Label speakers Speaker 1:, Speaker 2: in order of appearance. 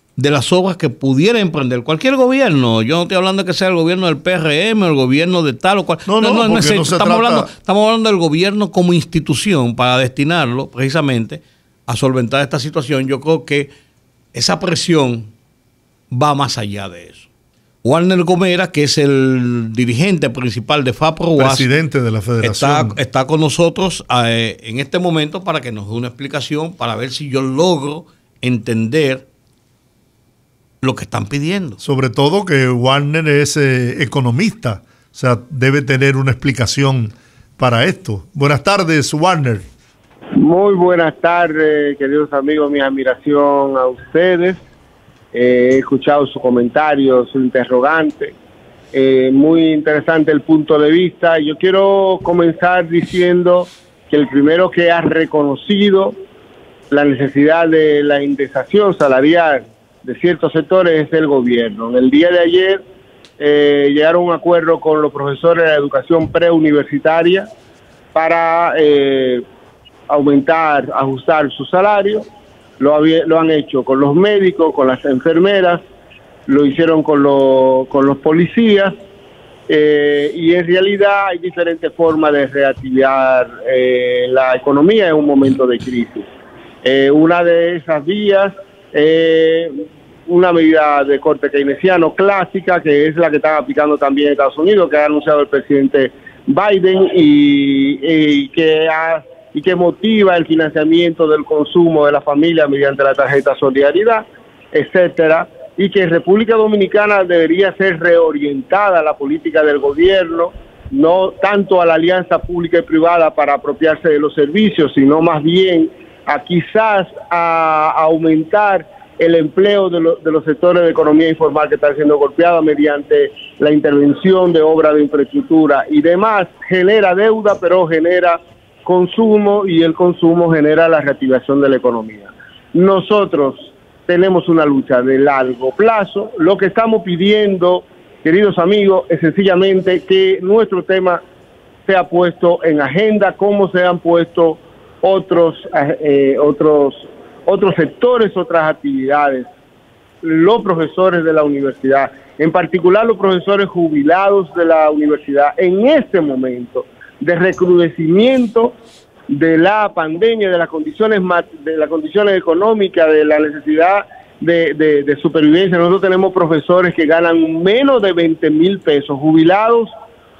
Speaker 1: de las obras que pudiera emprender cualquier gobierno. Yo no estoy hablando de que sea el gobierno del PRM o el gobierno de tal o cual.
Speaker 2: No, no, porque
Speaker 1: es
Speaker 2: no
Speaker 1: estamos,
Speaker 2: trata-
Speaker 1: hablando, estamos hablando del gobierno como institución para destinarlo precisamente a solventar esta situación. Yo creo que esa presión va más allá de eso. Warner Gomera, que es el dirigente principal de FAPRO
Speaker 2: Presidente de la
Speaker 1: está,
Speaker 2: federación.
Speaker 1: está con nosotros eh, en este momento para que nos dé una explicación, para ver si yo logro entender lo que están pidiendo.
Speaker 2: Sobre todo que Warner es eh, economista, o sea, debe tener una explicación para esto. Buenas tardes, Warner.
Speaker 3: Muy buenas tardes, queridos amigos, mi admiración a ustedes. Eh, he escuchado su comentario, su interrogante. Eh, muy interesante el punto de vista. Yo quiero comenzar diciendo que el primero que ha reconocido la necesidad de la indexación salarial de ciertos sectores es el gobierno. En el día de ayer eh, llegaron a un acuerdo con los profesores de la educación preuniversitaria para eh, aumentar, ajustar su salario. Lo, había- lo han hecho con los médicos, con las enfermeras, lo hicieron con, lo- con los policías. eh, y en realidad hay diferentes formas de reactivar eh, la economía en un momento de crisis. Eh, una de esas vías, eh, una medida de corte keynesiano clásica, que es la que están aplicando también Estados Unidos, que ha anunciado el presidente Biden y, y que ha- y que motiva el financiamiento del consumo de la familia mediante la tarjeta Solidaridad, etcétera, y que en República Dominicana debería ser reorientada la política del gobierno, no tanto a la alianza pública y privada para apropiarse de los servicios, sino más bien a quizás a, aumentar el empleo de, lo- de los sectores de economía informal que están siendo golpeados mediante la intervención de obras de infraestructura y demás, genera deuda, pero genera consumo y el consumo genera la reactivación de la economía. Nosotros tenemos una lucha de largo plazo. Lo que estamos pidiendo, queridos amigos, es sencillamente que nuestro tema sea puesto en agenda, como se han puesto otros, eh, otros, otros sectores, otras actividades. Los profesores de la universidad, en particular los profesores jubilados de la universidad, en este momento de recrudecimiento de la pandemia, de las condiciones de las condiciones económicas, de la necesidad de, de, supervivencia. Nosotros tenemos profesores que ganan menos de 20 mil pesos, jubilados,